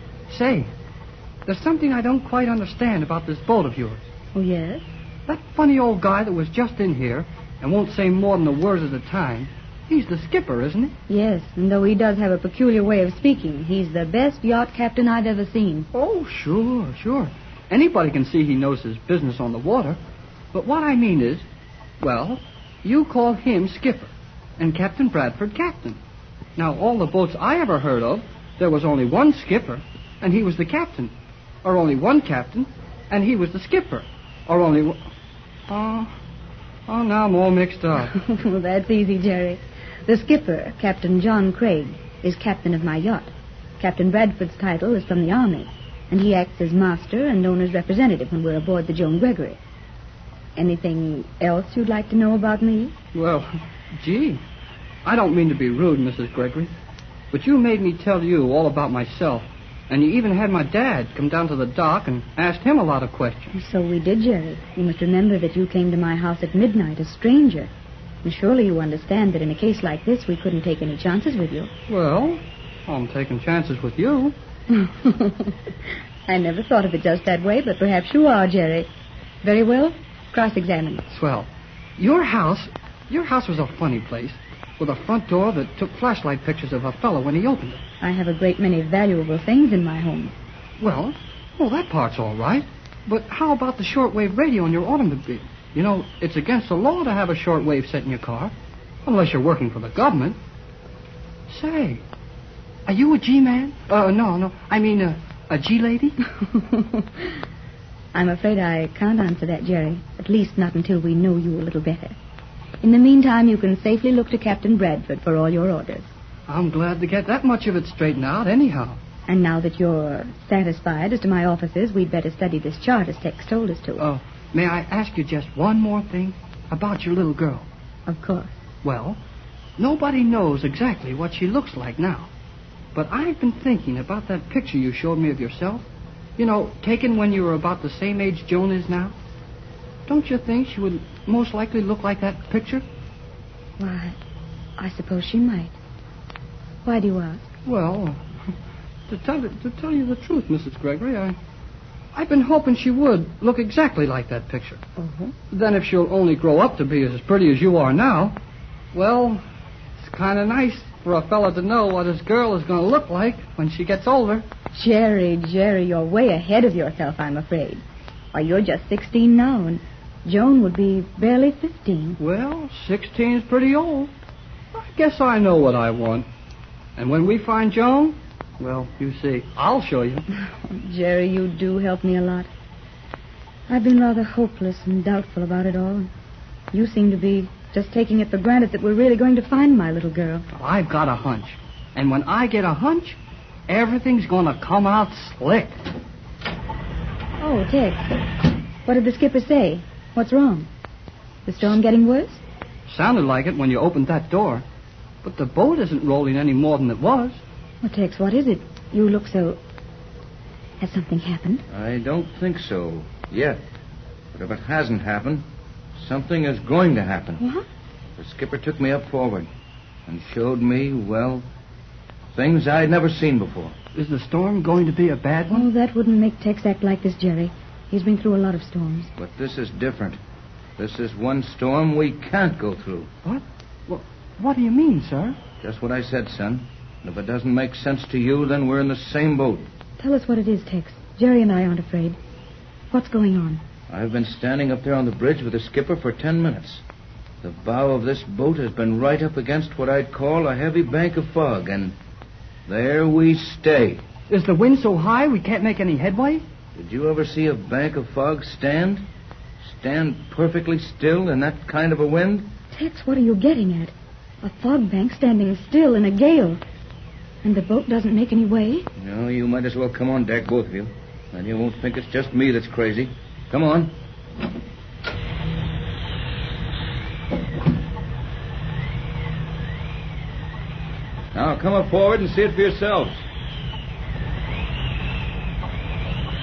Say, there's something I don't quite understand about this boat of yours. Oh, yes? That funny old guy that was just in here and won't say more than a word at a time, he's the skipper, isn't he? Yes, and though he does have a peculiar way of speaking, he's the best yacht captain I've ever seen. Oh, sure, sure. Anybody can see he knows his business on the water. But what I mean is, well, you call him skipper and Captain Bradford captain. Now, all the boats I ever heard of, there was only one skipper, and he was the captain. Or only one captain, and he was the skipper. Or only. one- Oh, oh, now I'm all mixed up. well, that's easy, Jerry. The skipper, Captain John Craig, is captain of my yacht. Captain Bradford's title is from the Army, and he acts as master and owner's representative when we're aboard the Joan Gregory. Anything else you'd like to know about me? Well, gee, I don't mean to be rude, Mrs. Gregory, but you made me tell you all about myself, and you even had my dad come down to the dock and asked him a lot of questions. So we did, Jerry. You must remember that you came to my house at midnight, a stranger. And surely you understand that in a case like this, we couldn't take any chances with you. Well, I'm taking chances with you. I never thought of it just that way, but perhaps you are, Jerry. Very well. Cross-examine. Swell. Your house, your house was a funny place, with a front door that took flashlight pictures of a fellow when he opened it. I have a great many valuable things in my home. Well, well, that part's all right. But how about the shortwave radio in your automobile? You know, it's against the law to have a shortwave set in your car, unless you're working for the government. Say, are you a G-man? Uh, no, no. I mean, uh, a G-lady? I'm afraid I can't answer that, Jerry. At least not until we know you a little better. In the meantime, you can safely look to Captain Bradford for all your orders. I'm glad to get that much of it straightened out, anyhow. And now that you're satisfied as to my offices, we'd better study this chart as Tex told us to. Uh, may I ask you just one more thing about your little girl? Of course. Well, nobody knows exactly what she looks like now. But I've been thinking about that picture you showed me of yourself. You know, taken when you were about the same age Joan is now. Don't you think she would most likely look like that picture? Why, I suppose she might. Why do you ask? Well, to tell to tell you the truth, Mrs. Gregory, I I've been hoping she would look exactly like that picture. Oh, Then if she'll only grow up to be as pretty as you are now, well, it's kind of nice for a fella to know what his girl is going to look like when she gets older. Jerry, Jerry, you're way ahead of yourself, I'm afraid. Why, you're just 16 now, and Joan would be barely 15. Well, 16's pretty old. I guess I know what I want. And when we find Joan, well, you see, I'll show you. Jerry, you do help me a lot. I've been rather hopeless and doubtful about it all. You seem to be just taking it for granted that we're really going to find my little girl. I've got a hunch. And when I get a hunch, everything's going to come out slick. Oh, Tex. What did the skipper say? What's wrong? The storm getting worse? Sounded like it when you opened that door. But the boat isn't rolling any more than it was. Well, Tex, what is it? You look so. Has something happened? I don't think so yet. But if it hasn't happened, something is going to happen. What? The skipper took me up forward and showed me, well, things I'd never seen before. Is the storm going to be a bad one? Oh, that wouldn't make Tex act like this, Jerry. He's been through a lot of storms. But this is different. This is one storm we can't go through. What? What, what do you mean, sir? Just what I said, son. And if it doesn't make sense to you, then we're in the same boat. Tell us what it is, Tex. Jerry and I aren't afraid. What's going on? I've been standing up there on the bridge with the skipper for ten minutes. The bow of this boat has been right up against what I'd call a heavy bank of fog, and there we stay. Is the wind so high we can't make any headway? Did you ever see a bank of fog stand? Stand perfectly still in that kind of a wind? Tex, what are you getting at? A fog bank standing still in a gale. And the boat doesn't make any way? No, you might as well come on deck, both of you. Then you won't think it's just me that's crazy. Come on. Now, come up forward and see it for yourselves.